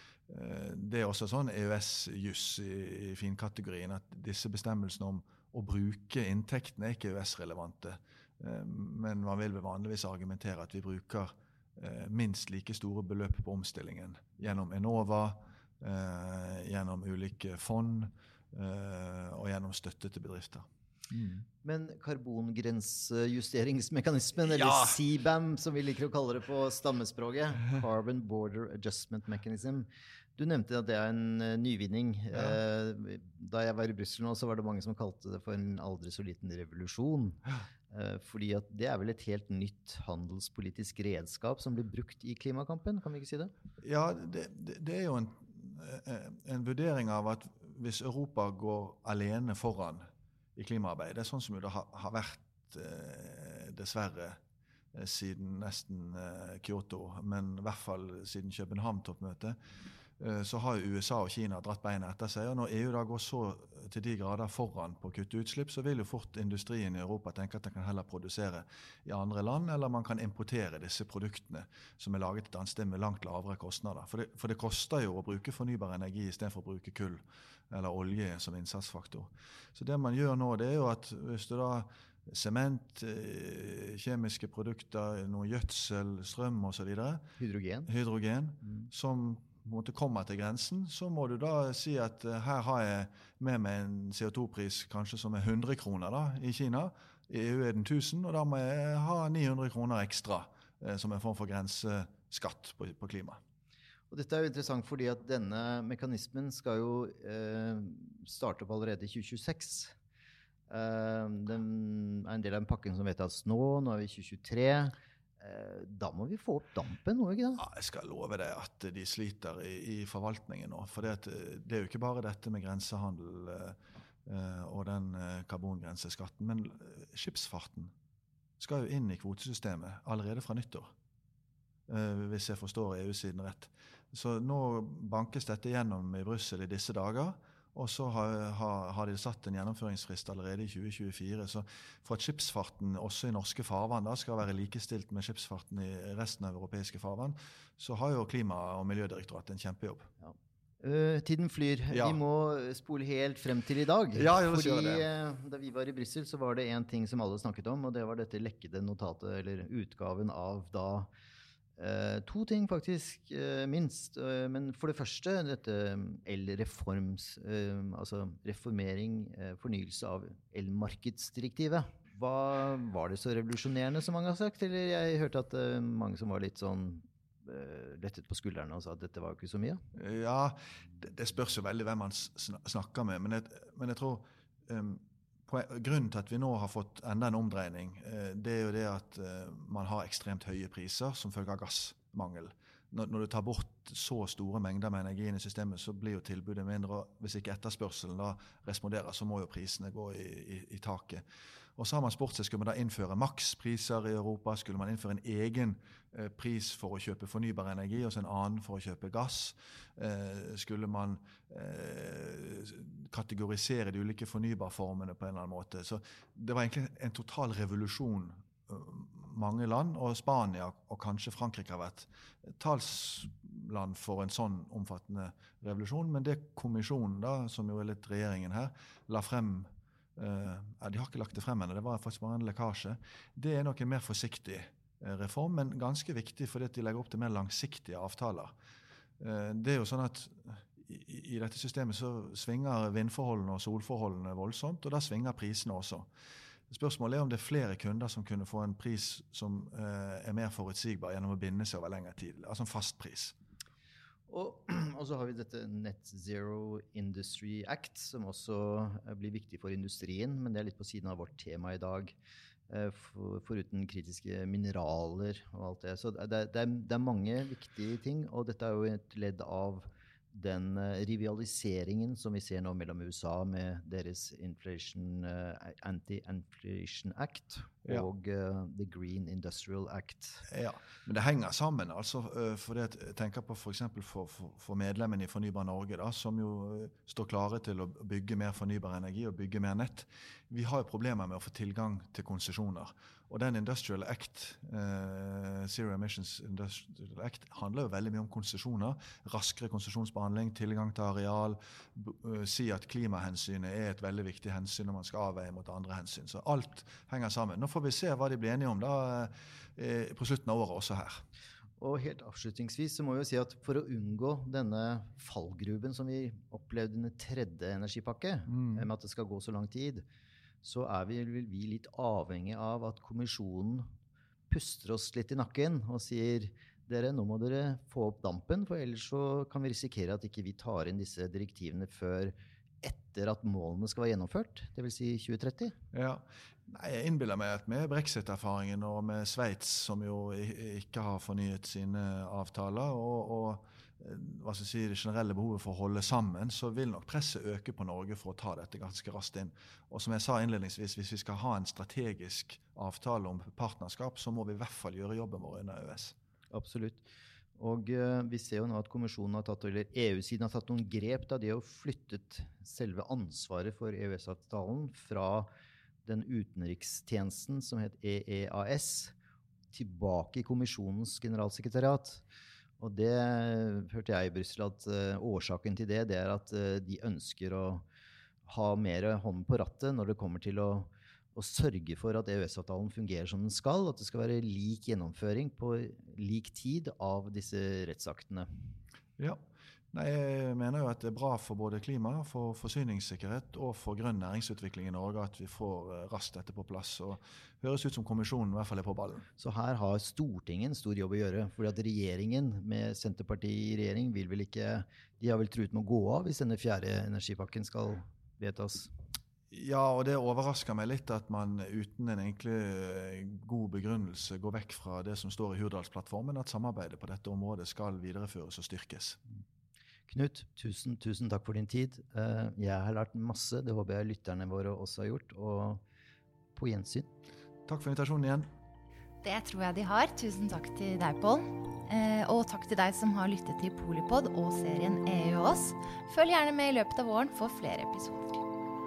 eh, det er også sånn EØS-juss i, i finkategorien at disse bestemmelsene om å bruke inntektene er ikke EØS-relevante. Eh, Men man vil vanligvis argumentere at vi bruker eh, minst like store beløp på omstillingen gjennom Enova, eh, gjennom ulike fond eh, og gjennom støtte til bedrifter. Men karbongrensejusteringsmekanismen, eller Ja. CBAM som vi liker å kalle det på stammespråket, Carbon Border Adjustment Mechanism, du nevnte at det er en eh, nyvinning. Ja. Da jeg var i Brussel nå, så var det mange som kalte det for en aldri så liten revolusjon. Eh, Fordi at det er vel et helt nytt handelspolitisk redskap som blir brukt i klimakampen, kan vi ikke si det? Ja, det, det, er jo en, eh, en vurdering av at hvis Europa går alene foran i klimaarbeidet, det sånn som det har, vært eh, dessverre eh, siden nesten eh, Kyoto, men i hvert fall siden København-toppmøtet, så har USA og Kina dratt beina etter seg. og Når EU da går så til de grader foran på å kutte utslipp, så vil jo fort industrien i Europa tenke at den kan heller produsere i andre land, eller man kan importere disse produktene som er laget et annet sted med langt lavere kostnader. For det, for det koster jo å bruke fornybar energi istedenfor å bruke kull eller olje som innsatsfaktor. Så det man gjør nå, det er jo at hvis du da Sement, eh, kjemiske produkter, noe gjødsel, strøm osv. Hydrogen. Hydrogen. Som på en måte kommer til grensen, så må du da si at eh, her har jeg med meg en CO2-pris kanskje som er 100 kroner da, i Kina. I EU er den 1000, og da må jeg ha 900 kroner ekstra eh, som en form for grenseskatt på, på klima. Og dette er jo interessant fordi at denne mekanismen skal jo eh, starte opp allerede i 2026. Eh, den er en del av den pakken som vedtas nå. Nå er vi i 2023. Eh, da må vi få opp dampen nå, ikke sant? Ja, jeg skal love deg at de sliter i, i forvaltningen nå. For det, eh, det er jo ikke bare dette med grensehandel eh, eh, og den karbongrenseskatten, men skipsfarten skal jo inn i kvotesystemet allerede fra nyttår. Eh, hvis jeg forstår EU-siden rett. Så nå bankes dette gjennom i Brussel i disse dager. Og så har, har, har de satt en gjennomføringsfrist allerede i 2024. Så for at skipsfarten også i norske farvann da skal være likestilt med skipsfarten i resten av europeiske farvann, så har jo Klima- og miljødirektoratet en kjempejobb. Eh, tiden flyr. Ja. Vi må spole helt frem til i dag. Ja, fordi uh, da vi var i Brussel, så var det én ting som alle snakket om, og det var dette lekkede notatet, eller utgaven av da to ting, faktisk, eh, minst. Eh, men for det første dette elreforms, eh, altså reformering, eh, fornyelse av elmarkedsdirektivet. Hva var det så revolusjonerende, som mange har sagt? Eller jeg hørte at eh, mange som var litt sånn eh, lettet på skuldrene og sa at dette var jo ikke så mye. Ja, det, det spørs jo veldig hvem man snakker med. Men jeg, men jeg tror um, Grunnen til at vi nå har fått enda en omdreining, eh, det er jo det at eh, man har ekstremt høye priser som følge av gassmangel. Når, du tar bort så store mengder med energi inn i systemet, så blir jo tilbudet mindre. og Hvis ikke etterspørselen da responderer, så må jo prisene gå i, i, i taket. Og så har man spurt seg, Skulle man da innføre makspriser i Europa? Skulle man innføre en egen eh, pris for å kjøpe fornybar energi, og så en annen for å kjøpe gass? Eh, skulle man eh, kategorisere de ulike fornybarformene på en eller annen måte? Så det var egentlig en total revolusjon. eh, Mange land, og Spania og kanskje Frankrike har vært talsland for en sånn omfattende revolusjon. Men det kommisjonen, da, som jo er litt regjeringen her, la frem Eh, ja, De har ikke lagt det frem ennå, det var faktisk bare en lekkasje. Det er nok en mer forsiktig reform, men ganske viktig fordi de legger opp til mer langsiktige avtaler. Det er jo sånn at i, i dette systemet så svinger vindforholdene og solforholdene voldsomt, og da svinger prisene også. Spørsmålet er om det er flere kunder som kunne få en pris som uh, er mer forutsigbar gjennom å binde seg over lengre tid. Altså en fast pris. Og, og, så har vi dette Net Zero Industry Act, som også eh, blir viktig for industrien. Men det er litt på siden av vårt tema i dag. Eh, for, foruten kritiske mineraler og alt det. Så det, det, det, er, mange viktige ting. Og dette er jo et ledd av den uh, rivaliseringen som vi ser nå mellom USA med deres uh, Anti-Inflation Act ja. og uh, The Green Industrial Act. Ja, Men det henger sammen. altså, for det, Jeg tenker på f.eks. For, for, for medlemmene i Fornybar Norge, da, som jo står klare til å bygge mer fornybar energi og bygge mer nett. Vi har jo problemer med å få tilgang til konsesjoner. Og den Industrial Act, eh, Zero Emissions Industrial Act handler jo veldig mye om konsesjoner. Raskere konsesjonsbehandling, tilgang til areal. Uh, si at klimahensynet er et veldig viktig hensyn når man skal avveie mot andre hensyn. Så alt henger sammen. Nå får vi se hva de blir enige om da, eh, på slutten av året også her. Og helt avslutningsvis så må vi jo si at for å unngå denne fallgruben som vi opplevde under tredje energipakke, mm. med at det skal gå så lang tid, så er vi, vi litt avhengig av at kommisjonen puster oss litt i nakken og sier dere, nå må dere få opp dampen, for ellers kan vi risikere at ikke vi tar inn disse direktivene før etter at målene skal være gjennomført, dvs. Si 2030? Ja, Nei, Jeg innbiller meg at med brexit-erfaringen og med Sveits, som jo ikke har fornyet sine avtaler, og, og hva skal jeg si, det generelle behovet for å holde sammen, så vil nok presset øke på Norge for å ta dette ganske raskt inn. Og som jeg sa innledningsvis, hvis vi skal ha en strategisk avtale om partnerskap, så må vi i hvert fall gjøre jobben vår under EØS. Absolutt. Og uh, vi ser jo nå at kommisjonen har tatt, eller EU-siden har tatt noen grep da de har flyttet selve ansvaret for EØS-avtalen fra den utenrikstjenesten som het EEAS, tilbake i kommisjonens generalsekretariat. Og det hørte jeg i Brussel at uh, årsaken til det, det er at uh, de ønsker å ha mer hånd på rattet når det kommer til å, å sørge for at EØS-avtalen fungerer som den skal. At det skal være lik gjennomføring på lik tid av disse rettsaktene. Ja, Nei, Jeg mener jo at det er bra for både klima, for forsyningssikkerhet og for grønn næringsutvikling i Norge at vi får eh, raskt dette på plass. og høres ut som kommisjonen i hvert fall er på ballen. Så her har Stortinget en stor jobb å gjøre. fordi at regjeringen, med Senterpartiet i regjering, vil vel ikke De har vel truet med å gå av hvis denne fjerde energipakken skal vedtas? Ja, og det overrasker meg litt at man uten en egentlig eh, god begrunnelse går vekk fra det som står i Hurdalsplattformen, at samarbeidet på dette området skal videreføres og styrkes. Knut, tusen, tusen takk for din tid. Eh, jeg har lært masse. Det håper jeg lytterne våre også har gjort. Og på gjensyn. Takk for invitasjonen igjen. Det tror jeg de har. Tusen takk til deg, Pål. Eh, og takk til deg som har lyttet til Polipod og serien EU og oss. Følg gjerne med i løpet av våren for flere episoder.